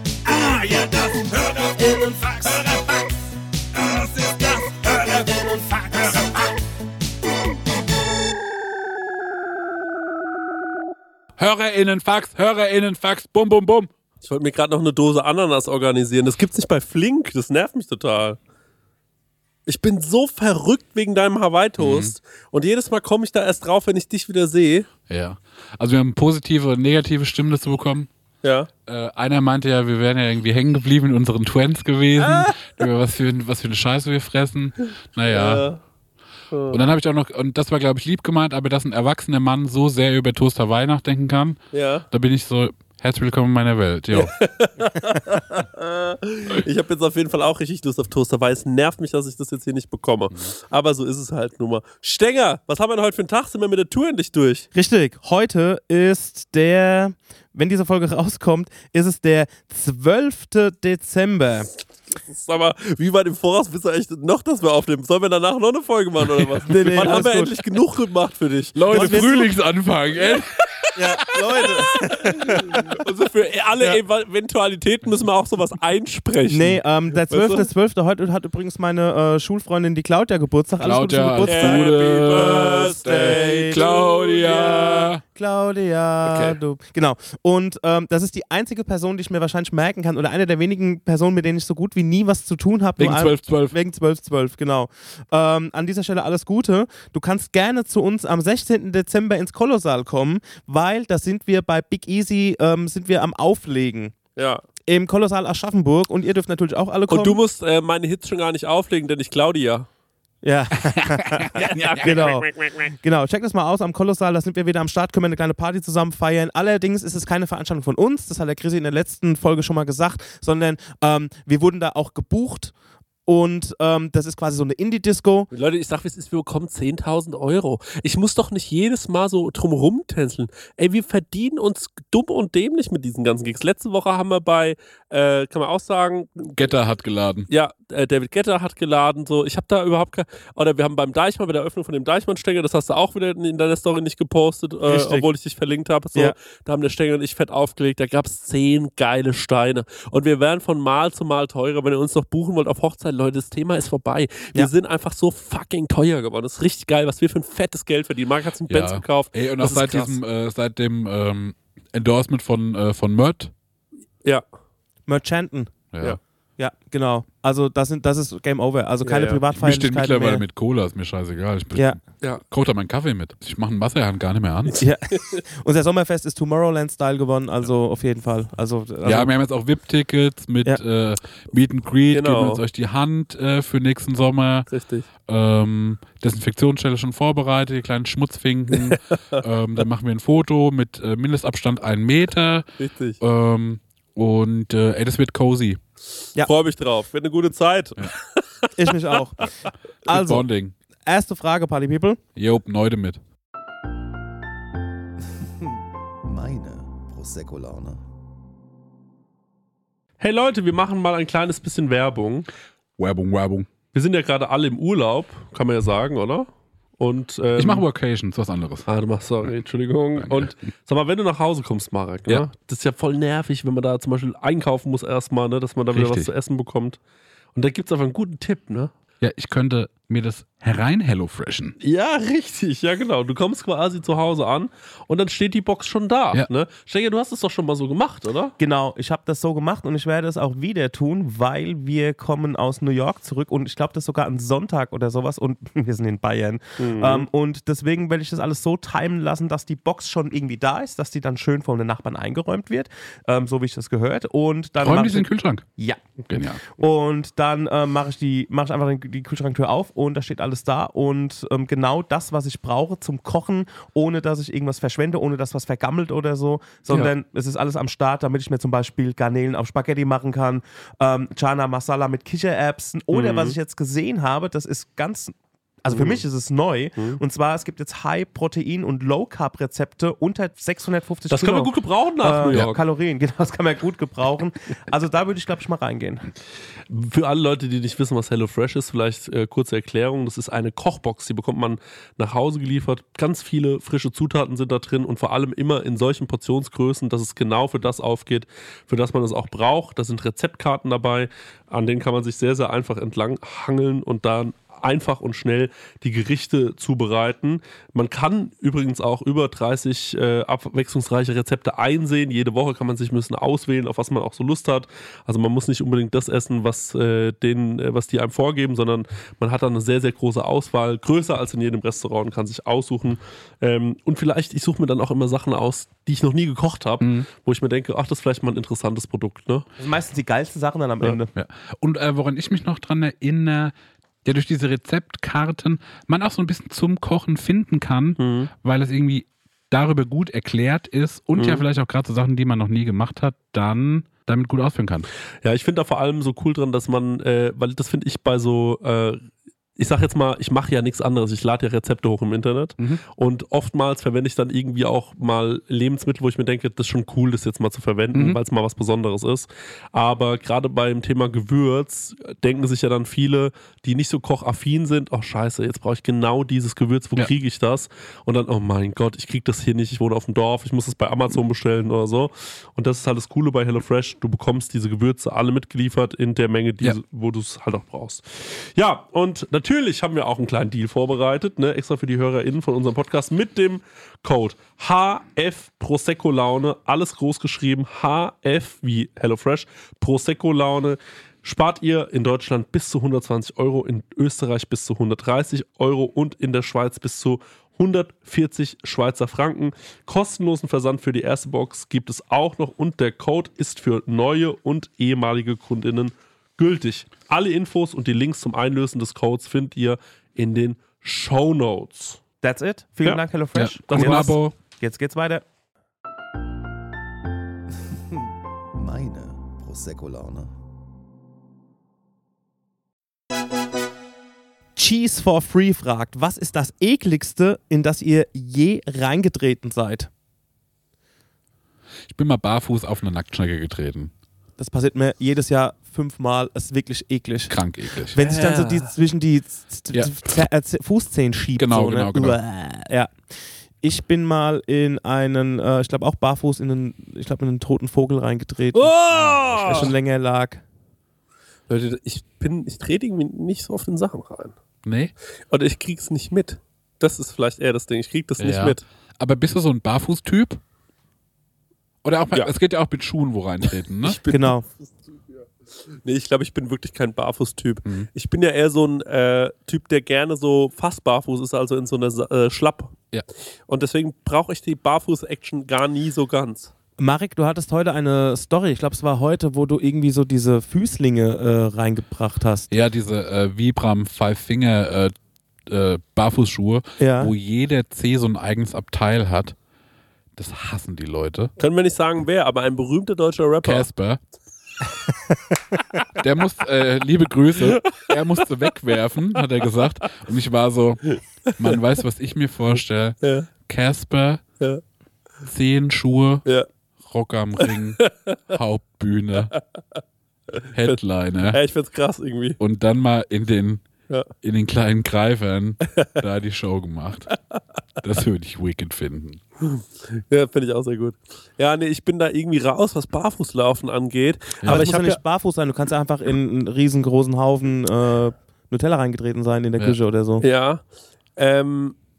Ah, ja, das Hörerinnenfax. Hörerfax. Das ist das Hörerinnenfax. Hörerfax. HörerInnen-Fax, HörerInnen-Fax, bum, bum, bum. Ich wollte mir gerade noch eine Dose Ananas organisieren. Das gibt's nicht bei Flink. Das nervt mich total. Ich bin so verrückt wegen deinem Hawaii-Toast. Mhm. Und jedes Mal komme ich da erst drauf, wenn ich dich wieder sehe. Ja. Also wir haben positive und negative Stimmen dazu bekommen. Ja. Äh, einer meinte ja, wir wären ja irgendwie hängen geblieben in unseren Twins gewesen, über was für, ein- was für eine Scheiße wir fressen. Naja. Ah. Äh, Und dann habe ich auch noch, und das war, glaube ich, lieb gemeint, aber dass ein erwachsener Mann so sehr über Toast Hawaii nachdenken kann, äh, ja. da bin ich so, herzlich willkommen in meiner Welt. Jo. Ich habe jetzt auf jeden Fall auch richtig Lust auf Toast Hawaii. Es nervt mich, dass ich das jetzt hier nicht bekomme. Mhm. Aber so ist es halt nun mal. Stenger, was haben wir denn heute für einen Tag? Sind wir mit der Tour endlich durch? Richtig, heute ist der, wenn diese Folge rauskommt, ist es der 12. Dezember. Sag mal, wie weit im Voraus bist du eigentlich noch, dass wir aufnehmen? Sollen wir danach noch eine Folge machen oder was? Nee, nee, Wann haben alles wir gut. endlich genug gemacht für dich? Leute, Was willst du? Frühlingsanfang, ey. Ja, Leute. Also für alle Eventualitäten müssen wir auch sowas einsprechen. Nee, ähm, der Weißt du? 12.12. heute hat übrigens meine äh, Schulfreundin, die Claudia Geburtstag. Alles Gute zum Claudia, Geburtstag. Happy birthday, Claudia. Claudia, Okay. du. Genau. Und ähm, das ist die einzige Person, die ich mir wahrscheinlich merken kann oder eine der wenigen Personen, mit denen ich so gut wie nie was zu tun habe. Wegen 12.12. Wegen 12, 12, genau. Ähm, an dieser Stelle alles Gute. Du kannst gerne zu uns am 16. Dezember ins Kolossal kommen, weil da sind wir bei Big Easy, ähm, sind wir am Auflegen Ja. im Kolossal Aschaffenburg und ihr dürft natürlich auch alle kommen. Und du musst äh, meine Hits schon gar nicht auflegen, denn ich Claudia. ja, genau. genau, check das mal aus am Kolossal, da sind wir wieder am Start, können wir eine kleine Party zusammen feiern. Allerdings ist es keine Veranstaltung von uns, das hat der Chrissy in der letzten Folge schon mal gesagt, sondern ähm, wir wurden da auch gebucht und ähm, das ist quasi so eine Indie-Disco. Leute, ich sag, wie es ist, wir bekommen 10.000 Euro. Ich muss doch nicht jedes Mal so drum rumtänzeln. Ey, wir verdienen uns dumm und dämlich mit diesen ganzen Gigs. Letzte Woche haben wir bei, äh, kann man auch sagen, Getter hat geladen. ja, äh, David Getter hat geladen, so, ich habe da überhaupt keine, oder wir haben beim Deichmann, bei der Eröffnung von dem Deichmann-Stängel, das hast du auch wieder in in deiner Story nicht gepostet, äh, Richtig. obwohl ich dich verlinkt habe, so, Ja. da haben der Stängel und ich fett aufgelegt, da gab's zehn geile Steine und wir werden von Mal zu Mal teurer, wenn ihr uns noch buchen wollt auf Hochzeit, Leute, das Thema ist vorbei, wir Ja. sind einfach so fucking teuer geworden, das ist richtig geil, was wir für ein fettes Geld verdienen, Marc hat sich einen Benz gekauft, Ey, und auch Das ist seit, krass. diesem, äh, seit dem ähm, Endorsement von, äh, von Mert. ja, Merchanten. Ja. Ja, genau. Also das, sind, das ist Game Over. Also keine ja. Mich steht Privatfeierlichkeiten mittlerweile mehr. mit Cola, ist mir scheißegal. Ich bin, Ja. ja. koch da meinen Kaffee mit. Ich mache einen Wasserhahn gar nicht mehr an. Ja. Unser Sommerfest ist Tomorrowland-Style geworden, also auf jeden Fall. Also, also ja, wir haben jetzt auch VIP-Tickets mit äh, Meet and Greet, Genau. geben uns euch die Hand äh, für nächsten Sommer. Richtig. Ähm, Desinfektionsstelle schon vorbereitet, die kleinen Schmutzfinken. ähm, dann machen wir ein Foto mit äh, Mindestabstand 1 Meter. Richtig. Ähm, und äh, ey, das wird cozy. Ja. Freue mich drauf. Wird eine gute Zeit. ich mich auch. Also. Also, Bonding. erste Frage, Party People. Jope, neu damit. Meine Prosecco-Laune. Hey Leute, wir machen mal ein kleines bisschen Werbung. Werbung, Werbung. Wir sind ja gerade alle im Urlaub, kann man ja sagen, oder? Und, ähm, Ich mache Workations, was anderes. Ah, du machst, sorry, Entschuldigung. Danke. Und sag mal, wenn du nach Hause kommst, Marek, ne? Ja. das ist ja voll nervig, wenn man da zum Beispiel einkaufen muss erstmal, ne? dass man da wieder was Richtig. zu essen bekommt. Und da gibt es einfach einen guten Tipp, ne? Ja, ich könnte mir das herein HelloFreshen. Ja, richtig, ja genau. Du kommst quasi zu Hause an und dann steht die Box schon da. Ja. Ne? Stecker, du hast es doch schon mal so gemacht, oder? Genau, ich habe das so gemacht und ich werde es auch wieder tun, weil wir kommen aus New York zurück und ich glaube, das ist sogar am Sonntag oder sowas und wir sind in Bayern. Ähm, und deswegen werde ich das alles so timen lassen, dass die Box schon irgendwie da ist, dass die dann schön von den Nachbarn eingeräumt wird, ähm, so wie ich das gehört. Und dann Räum mach die ich- in den Kühlschrank. ja. Genial. Und dann ähm, mache ich, die- mach ich einfach den- die Kühlschranktür auf und da steht alles da. Und ähm, genau das, was ich brauche zum Kochen, ohne dass ich irgendwas verschwende, ohne dass was vergammelt oder so, sondern es ist alles am Start, damit ich mir zum Beispiel Garnelen auf Spaghetti machen kann, Mhm. ähm, Chana Masala mit Kichererbsen oder was ich jetzt gesehen habe, das ist ganz Also für mich ist es neu. Mhm. Und zwar, es gibt jetzt High-Protein- und Low-Carb-Rezepte unter 650 Das können Kilo. wir Genau. gut gebrauchen nach New äh, York. Kalorien, genau, das kann man gut gebrauchen. Also da würde ich, glaube ich, mal reingehen. Für alle Leute, die nicht wissen, was HelloFresh ist, vielleicht äh, kurze Erklärung. Das ist eine Kochbox, die bekommt man nach Hause geliefert. Ganz viele frische Zutaten sind da drin und vor allem immer in solchen Portionsgrößen, dass es genau für das aufgeht, für das man es auch braucht. Da sind Rezeptkarten dabei, an denen kann man sich sehr, sehr einfach entlang hangeln und dann einfach und schnell die Gerichte zubereiten. Man kann übrigens auch über 30 äh, abwechslungsreiche Rezepte einsehen. Jede Woche kann man sich ein bisschen auswählen, auf was man auch so Lust hat. Also man muss nicht unbedingt das essen, was, äh, den, äh, was die einem vorgeben, sondern man hat da eine sehr, sehr große Auswahl, größer als in jedem Restaurant und kann sich aussuchen. Ähm, und vielleicht, ich suche mir dann auch immer Sachen aus, die ich noch nie gekocht habe, wo ich mir denke, ach, das ist vielleicht mal ein interessantes Produkt. Ne? Das sind meistens die geilsten Sachen dann am Ende. Ja. Und äh, woran ich mich noch dran erinnere, ja, durch diese Rezeptkarten man auch so ein bisschen zum Kochen finden kann, weil es irgendwie darüber gut erklärt ist und ja vielleicht auch gerade so Sachen, die man noch nie gemacht hat, dann damit gut ausführen kann. Ja, ich finde da vor allem so cool dran, dass man, äh, weil das finde ich bei so, äh, ich sag jetzt mal, ich mache ja nichts anderes, ich lade ja Rezepte hoch im Internet und oftmals verwende ich dann irgendwie auch mal Lebensmittel, wo ich mir denke, das ist schon cool, das jetzt mal zu verwenden, weil es mal was Besonderes ist. Aber gerade beim Thema Gewürz äh, denken sich ja dann viele, die nicht so kochaffin sind, oh scheiße, jetzt brauche ich genau dieses Gewürz, wo Ja. kriege ich das? Und dann, oh mein Gott, ich kriege das hier nicht, ich wohne auf dem Dorf, ich muss es bei Amazon bestellen oder so. Und das ist halt das Coole bei HelloFresh, du bekommst diese Gewürze alle mitgeliefert in der Menge, die, Ja. wo du es halt auch brauchst. Ja, und natürlich haben wir auch einen kleinen Deal vorbereitet, ne, extra für die HörerInnen von unserem Podcast mit dem Code HF Prosecco Laune, alles groß geschrieben, HF wie HelloFresh, Prosecco Laune. Spart ihr in Deutschland bis zu 120 Euro, in Österreich bis zu 130 Euro und in der Schweiz bis zu 140 Schweizer Franken. Kostenlosen Versand für die erste Box gibt es auch noch und der Code ist für neue und ehemalige Kundinnen gültig. Alle Infos und die Links zum Einlösen des Codes findet ihr in den Show Notes. That's it. Vielen Ja. Dank, HelloFresh. Das Und war jetzt, Abo. jetzt geht's weiter. Meine Prosecco-Laune. Cheese for Free fragt, was ist das ekligste, in das ihr je reingetreten seid? Ich bin mal barfuß auf eine Nacktschnecke getreten. Das passiert mir jedes Jahr fünfmal. Das ist wirklich eklig. Krank eklig. Wenn sich dann so die zwischen die Z- Ja. Z- äh, Z- Fußzehen schiebt. Genau, so, ne? genau, genau. Uah, Ja. Ich bin mal in einen, äh, ich glaube auch barfuß in einen, ich glaube in einen toten Vogel reingetreten, der schon länger lag. Oh! Leute, ich bin, ich trete irgendwie nicht so oft in Sachen rein. Nee? Oder ich krieg's nicht mit. Das ist vielleicht eher das Ding. Ich krieg das nicht Ja. mit. Aber bist du so ein Barfuß-Typ? Oder auch, mal- Ja. es geht ja auch mit Schuhen wo reintreten, ne? bin Genau. Nee, ich glaube, ich bin wirklich kein Barfuß-Typ. Mhm. Ich bin ja eher so ein äh, Typ, der gerne so fast barfuß ist, also in so einer Sa- äh, Schlapp. Ja. Und deswegen brauche ich die Barfuß-Action gar nie so ganz. Marek, du hattest heute eine Story, ich glaube es war heute, wo du irgendwie so diese Füßlinge äh, reingebracht hast. Ja, diese äh, Vibram Five Finger äh, äh, Barfußschuhe, Ja. wo jeder Zeh so ein eigenes Abteil hat. Das hassen die Leute. Können wir nicht sagen, wer, aber ein berühmter deutscher Rapper. Casper. Der muss, äh, liebe Grüße, er musste wegwerfen, hat er gesagt. Und ich war so, man weiß, was ich mir vorstelle. Ja. Casper, Ja. zehn Schuhe, Ja. Rock am Ring, Hauptbühne, Headliner. ja, ich find's krass irgendwie. Und dann mal in den, Ja. in den kleinen Greifern da die Show gemacht. Das würde ich wicked finden. Ja, finde ich auch sehr gut. Ja, nee, ich bin da irgendwie raus, was Barfußlaufen angeht. Aber Aber das ich muss ja habe ja, nicht barfuß sein, du kannst ja einfach in einen riesengroßen Haufen äh, Nutella reingetreten sein in der Ja. Küche oder so. Ja. Ähm,